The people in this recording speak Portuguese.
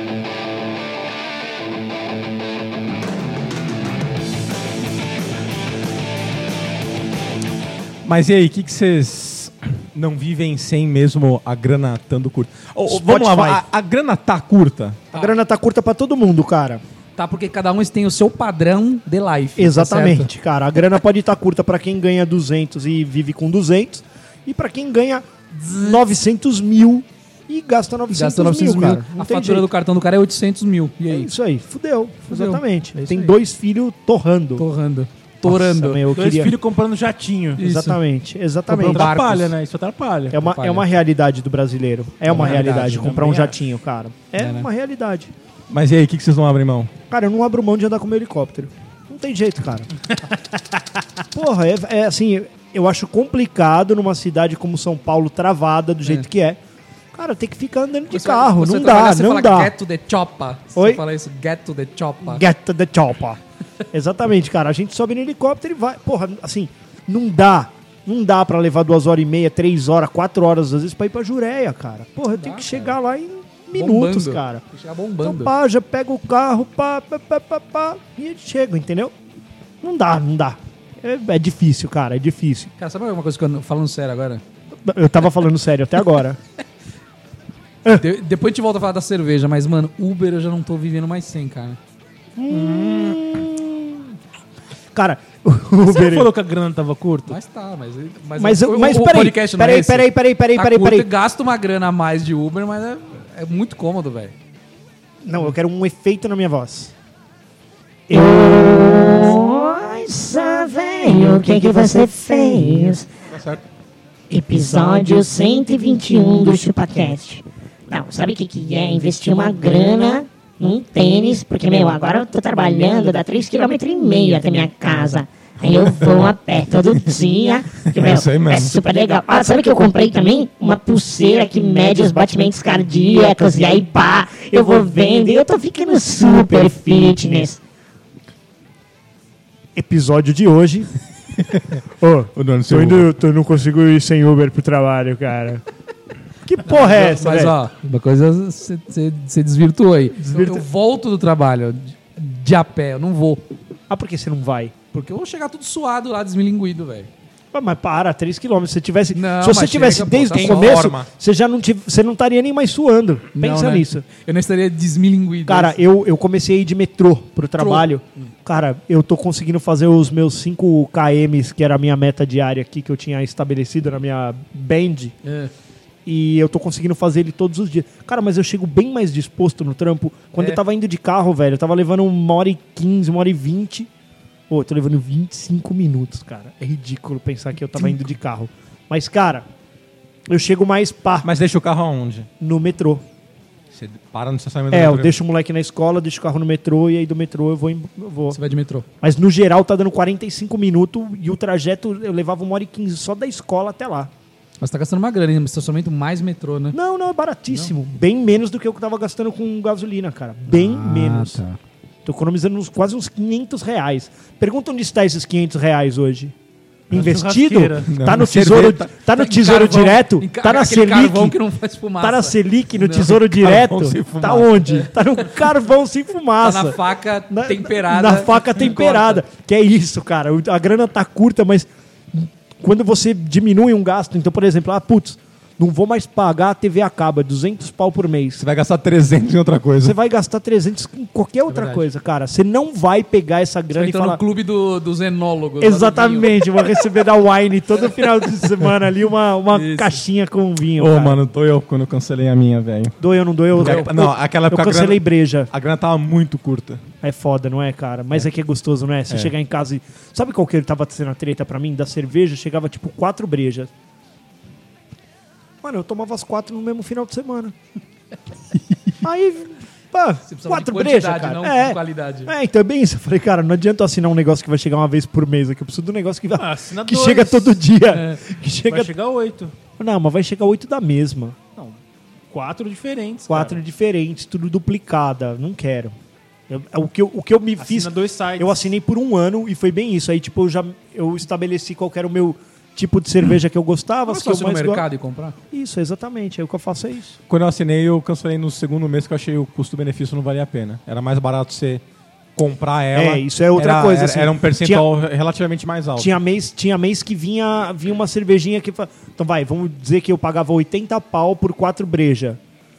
Mas e aí, o que que vocês não vivem sem mesmo a grana estando curta? Ô, ô, vamos lá, Spotify. va- a, a grana tá curta? A grana tá curta pra todo mundo, cara. Tá, porque cada um tem o seu padrão de life. tá certo? Exatamente, cara. A grana pode estar curta pra quem ganha 200 e vive com 200. E pra quem ganha 900 mil e gasta 900, Gasta 900 mil. mil, cara. Não a tem fatura jeito. do cartão do cara é 800 mil. E É aí? isso aí, fudeu. Fudeu. Exatamente. É isso Tem aí. dois filhos torrando. Torrando. Torando. Nossa, meu, eu Dois queria... filhos comprando jatinho. Isso. Exatamente, Comprando exatamente. barco. atrapalha, né? Isso atrapalha. É uma, é uma realidade do brasileiro. É uma realidade, realidade, comprar um também jatinho, cara. É, né? É, né? uma realidade. Mas e aí, o que que vocês não abrem mão? Cara, eu não abro mão de andar com meu helicóptero. Não tem jeito, cara. Porra, é, é assim, eu acho complicado numa cidade como São Paulo, travada do jeito que é. Cara, tem que ficar andando de Você- carro. você Não trabalha, dá, você não fala dá. Get to the chopper. Oi? Você fala isso, get to the chopper. Get to the chopper. Exatamente, cara. A gente sobe no helicóptero e vai. Porra, assim, não dá. Não dá pra levar duas horas e meia, três horas, quatro horas, às vezes, pra ir pra Jureia, cara. Porra, eu tenho que chegar lá em minutos, Bombando. cara. Tem que chegar Então, bombando. pá, já pega o carro, pá, pá, pá, pá, pá, e chega, entendeu? Não dá, não dá. É, é difícil, cara, é difícil. Cara, sabe uma coisa que eu não- falando sério agora? Eu tava falando sério até agora. De- depois a gente volta a falar da cerveja, mas, mano, Uber eu já não tô vivendo mais sem, cara. Cara, o Você Uber. não falou que a grana tava curta? Mas tá, mas. Mas, Mas, o, mas o- o peraí, podcast não é peraí, esse. peraí, peraí, peraí, Tá peraí, curto, peraí. Gasta uma grana a mais de Uber, mas é, é muito cômodo, velho. Não, eu quero um efeito na minha voz. Nossa, velho, o que, que você fez? Tá Episódio 121 do ChupaCast. Não, sabe o que, que é? Investir uma grana num tênis, porque, meu, agora eu tô trabalhando, dá 3,5km até minha casa. Aí eu vou a pé todo dia, que, meu, É isso aí mesmo. é super legal. Ah, sabe o que eu comprei também? Uma pulseira que mede os batimentos cardíacos, e aí pá, eu vou vendo e eu tô ficando super fitness. Episódio de hoje. Ô, Ô, Dona, tô seu indo, tô, não consigo ir sem Uber pro trabalho, cara. Que porra é essa, Mas, velho? ó, uma coisa você desvirtuou aí. Eu, eu volto do trabalho de, de a pé, eu não vou. Ah, por que você não vai? Porque eu vou chegar tudo suado lá, desmilinguido, velho. Ah, Mas para, 3km. Se, você tivesse, Não, se você mas tivesse chega, pô, desde tá o só começo, forma. você já não, tive, você não estaria nem mais suando. Pensa Não, né? nisso. Eu não estaria desmilinguido. Cara, eu, eu comecei a ir de metrô pro trabalho. Cara, eu tô conseguindo fazer os meus 5 KMs, que era a minha meta diária aqui, que eu tinha estabelecido na minha band. É. E eu tô conseguindo fazer ele todos os dias. Cara, mas eu chego bem mais disposto no trampo. Quando É. eu tava indo de carro, velho, eu tava levando uma hora e 15, uma hora e 20. Pô, eu tô levando 25 minutos, cara. É ridículo pensar que eu tava indo de carro. Mas, cara, eu chego mais pá Mas deixa o carro aonde? no metrô. Você para no estacionamento É, do eu metrô. deixo o moleque na escola, deixo o carro no metrô e aí do metrô eu vou. em- Eu vou. Você vai de metrô. Mas no geral tá dando 45 minutos e o trajeto eu levava uma hora e 15 só da escola até lá. Mas tá gastando uma grana, hein? Estacionamento mais metrô, né? Não, não, é baratíssimo. Bem menos do que eu tava gastando com gasolina, cara. Bem Ah, menos. tá. Tô economizando uns, quase uns 500 reais. Pergunta onde está esses 500 reais hoje. Investido? churrasqueira. tá Não, na no tesouro, cerveja. tá no Em tesouro carvão, direto? em ca- Tá na aquele carvão Selic? que não faz fumaça. Tá na Selic, no Não. tesouro direto? sem Tá fumaça. onde? Tá no carvão sem Tá fumaça. na faca Na- temperada. né? Na faca Corta. temperada. Que é isso, cara. O- A grana tá curta, mas quando você diminui um gasto, então, por exemplo, ah, putz, não vou mais pagar a TV acaba, 200 pau por mês. Você vai gastar 300 em outra coisa. Você vai gastar 300 em qualquer outra É verdade. coisa, coisa, cara. Você não vai pegar essa Vai grana e entrar falar. no clube do- dos enólogos. lá do vinho. Exatamente, vou receber da Wine todo final de semana ali uma, uma caixinha com vinho. Ô, cara. mano, doeu quando eu cancelei a minha, velho. Doeu, não doeu? Não, Eu- não, aquela Eu época a grana- cancelei breja. A grana tava muito curta. É foda, não é, cara? Mas é, que é gostoso, não é? Você chegar em casa e. Sabe qual que tava sendo a treta pra mim? Da cerveja, chegava tipo quatro brejas. Mano, eu tomava as quatro no mesmo final de semana. Aí. Pá, precisava de quatro quantidade, brejas, cara. não de é. qualidade. É, então é bem isso. Eu falei, cara, não adianta eu assinar um negócio que vai chegar uma vez por mês aqui. Eu preciso de um negócio que, vai, Ah, Ah, assina que dois. chega todo É. dia. Que chega... Vai chegar oito. Não, mas vai chegar oito da mesma. Quatro diferentes. É. Quatro cara. diferentes, tudo duplicada. Não quero. Eu- é o, que eu, o que eu me Assina fiz. dois sites. Eu assinei por um ano e foi bem isso. Aí, tipo, eu já eu estabeleci qual que era o meu tipo de cerveja que eu gostava, Não é as que só eu ir no mais gostava. mercado e comprar? Isso, exatamente. Aí o que eu faço é isso. Quando eu assinei, eu cancelei no segundo mês que eu achei o custo-benefício não valia a pena. Era mais barato você comprar ela. É, isso é outra Era- coisa, Era, assim. era um percentual relativamente mais alto. Tinha mês, tinha mês que vinha, vinha uma cervejinha que. fa- Então vai, vamos dizer que eu pagava 80 pau por quatro breja.